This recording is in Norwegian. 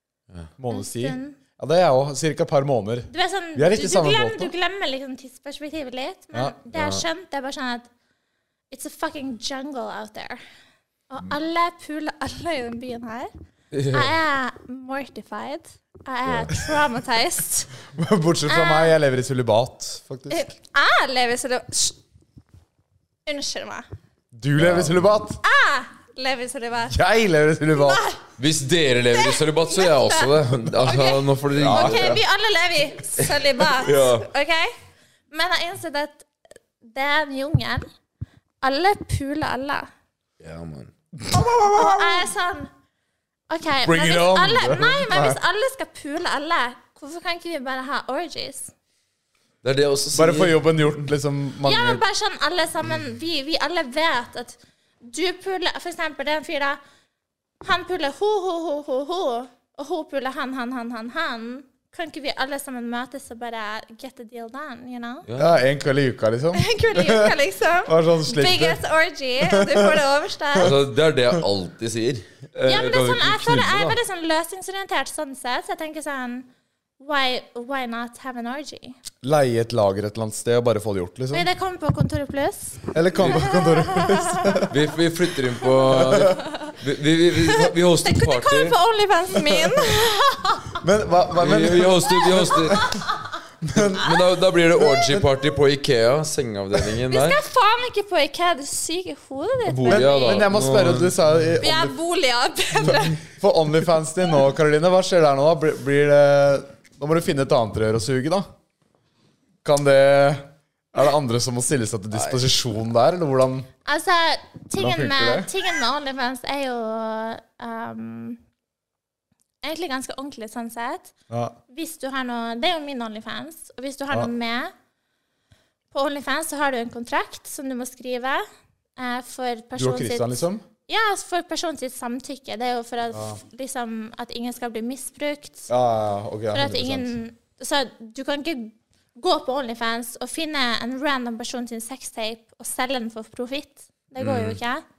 En Månedstid. stund. Ja, det er jeg òg. Cirka et par måneder. Du, er sånn, Vi er litt du, i du, samme glemmer, båt du nå. glemmer liksom tidsperspektivet litt. Men Ja. det jeg har skjønt, det er bare sånn at It's a fucking jungle out there. Og alle puler alle i den byen her. Jeg er mortified. Jeg er traumatized. Bortsett fra meg, jeg lever i sølibat, faktisk. Jeg lever i celibat Unnskyld meg. Du lever i sølibat! Jeg lever i celibat. Jeg lever i sølibat! Hvis dere lever i sølibat, så gjør jeg også det. Altså, Nå får dere OK, vi alle lever i celibat. Ja. OK? Men jeg har innsett at det er en jungel. Alle puler alle. Ja, man. Og jeg er sånn OK, Bring men it hvis, on. alle, nei, men hvis alle skal pule alle, hvorfor kan ikke vi bare ha orgies? Det er det jeg også sier. Bare få jobben gjort, liksom. Ja, men Mange bare sånn alle sammen Vi, vi alle vet at du puler For eksempel, det er en fyr da Han puler ho, ho, ho, ho, ho Og hun puler han, han, han, han, han Kan ikke vi alle sammen møtes og bare Get the deal done, you know? Ja, en kveld i uka, liksom. Kule uka, liksom Bare sånn slipper. Biggest orgy, og du får det overstått Altså, det er det jeg alltid sier. Eh, Ja, men kan det er vi sånn, ikke jeg føler jeg knulle, er da? veldig sånn løsningsorientert sånn sett, så jeg tenker sånn Why, why not have an orgy? Leie et lager et eller annet sted og bare få det gjort, Nei, liksom. det kommer på Kontoret Pluss. Eller kan på kontoret. Vi, vi flytter inn på Vi, vi, vi, vi, vi hoster Det, det party. kommer på Onlyfansen min! Men hva, hva Vi, men, vi hoster, vi hoster. Men da, da blir det orgy-party på Ikea, sengeavdelingen Vi der. skal faen ikke på IKEA, det syke hodet ditt. Bor- men, Ja, da. men jeg må spørre, du sa i Vi er Only, boliger bedre. For Onlyfans din nå, Karoline, hva skjer der nå? da? Blir, blir det Nå må du finne et annet rør å suge, da. Kan det Er det andre som må stille seg til disposisjon der, eller hvordan Altså, tingen funker med, det? tingen med Onlyfans er jo ehm, egentlig ganske ordentlig sånn sett. ja. Hvis du har noe Det er jo min Onlyfans. Og hvis du har Ja. noe med på Onlyfans, så har du en kontrakt som du må skrive eh, for Du og personen sitt Christian, liksom? Ja, altså for personen sitt samtykke. Det er jo for at, liksom, at ingen skal bli misbrukt. Ja, ja, ja, ok. ja, Altså, For at 100%. ingen Så du kan ikke gå på Onlyfans og finne en random person sin sextape og selge den for profitt. Det går Mm. jo ikke.